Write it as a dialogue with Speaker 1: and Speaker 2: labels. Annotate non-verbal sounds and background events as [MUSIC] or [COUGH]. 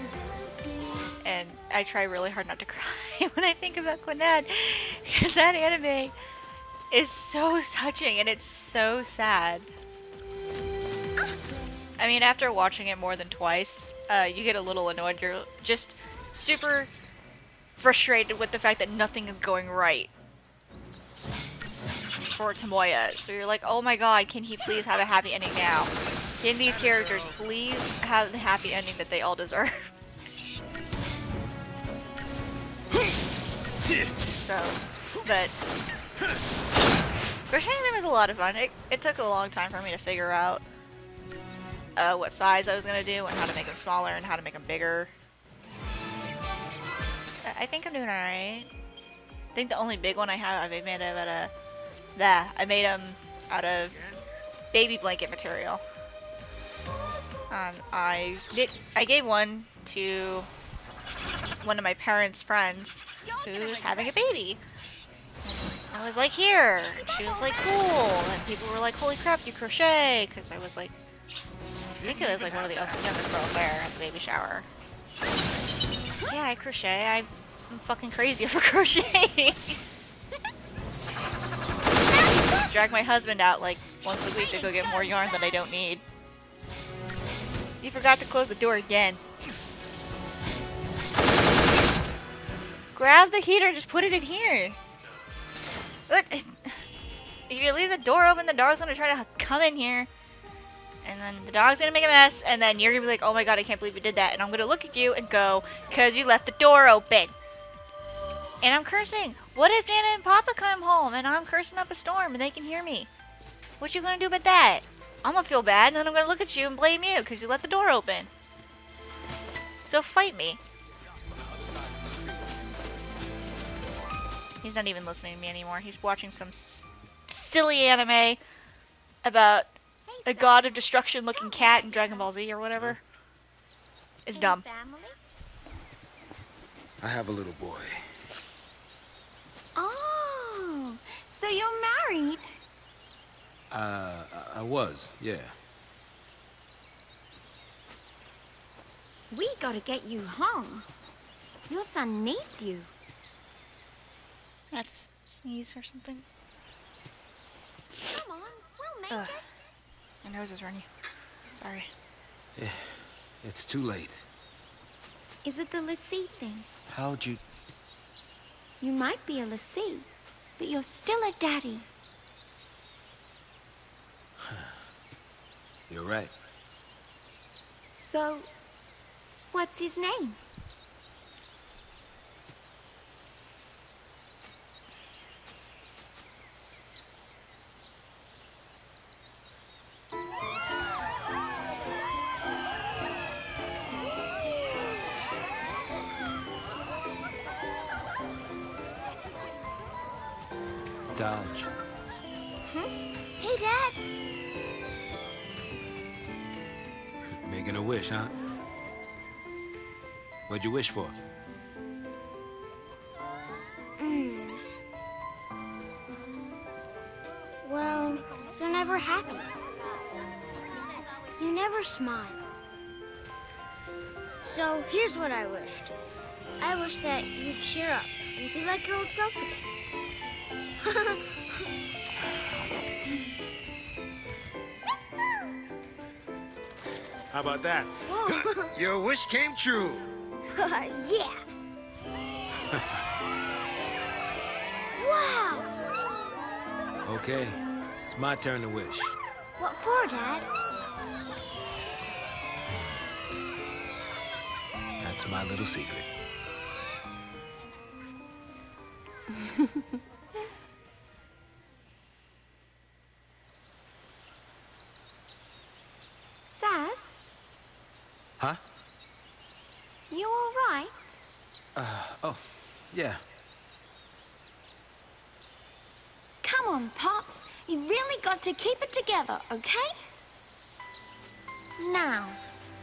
Speaker 1: And I try really hard not to [LAUGHS] cry when I think about Clannad, because that anime is so touching and it's so sad. I mean, after watching it more than twice, uh, you get a little annoyed. You're just super frustrated with the fact that nothing is going right for Tomoya. So you're like, oh my god, can he please have a happy ending now? Can these characters please have the happy ending that they all deserve? [LAUGHS] so, but crocheting them is a lot of fun. It, it took a long time for me to figure out uh, what size I was gonna do and how to make them smaller and how to make them bigger. I think I'm doing alright. I think the only big one I have, I've made out of, that. I made them out of baby blanket material. Um, I did, I gave one to one of my parents' friends who's having a baby. I was like, here. She was like, cool. And people were like, holy crap, you crochet. Because I was like, I think it was like one of the youngest girls there at the baby shower. Yeah, I crochet. I'm fucking crazy for [LAUGHS] crocheting. [LAUGHS] Drag my husband out like once a week to go get more yarn that I don't need. You forgot to close the door again. Grab the heater just put it in here. What? If you leave the door open, the dog's gonna try to come in here. And then the dog's gonna make a mess, and then you're gonna be like, oh my god, I can't believe you did that. And I'm gonna look at you and go, because you left the door open. And I'm cursing. What if Nana and Papa come home and I'm cursing up a storm and they can hear me? What you gonna do about that? I'm gonna feel bad and then I'm gonna look at you and blame you because you left the door open. So fight me. He's not even listening to me anymore. He's watching some silly anime about a god of destruction looking cat in Dragon Ball Z or whatever. It's dumb.
Speaker 2: I have a little boy.
Speaker 3: Oh, so you're married?
Speaker 2: Uh, I was, yeah.
Speaker 3: We gotta get you home. Your son needs you.
Speaker 1: That's sneeze or something.
Speaker 3: Come on, we'll make
Speaker 1: Ugh.
Speaker 3: it.
Speaker 1: My nose is runny. Sorry.
Speaker 2: Yeah, it's too late.
Speaker 3: Is it the l'Cie thing?
Speaker 2: How'd you...
Speaker 3: You might be a l'Cie, but you're still a daddy.
Speaker 2: You're right.
Speaker 3: So, what's his name?
Speaker 2: Dodge.
Speaker 3: Hey, Dad.
Speaker 2: Making a wish, huh? What'd you wish for?
Speaker 4: Mm. Well, you're never happy. You never smile. So here's what I wished. I wish that you'd cheer up and be like your old self again.
Speaker 2: How about that?
Speaker 4: Whoa. [LAUGHS]
Speaker 2: Your wish came true. [LAUGHS]
Speaker 4: yeah. wow.
Speaker 2: Okay, it's my turn to wish.
Speaker 4: What for, Dad?
Speaker 2: That's my little secret. [LAUGHS]
Speaker 3: Sazh,
Speaker 2: Huh?
Speaker 3: you all right?
Speaker 2: Oh, yeah.
Speaker 3: Come on, Pops. You've really got to keep it together, okay? Now,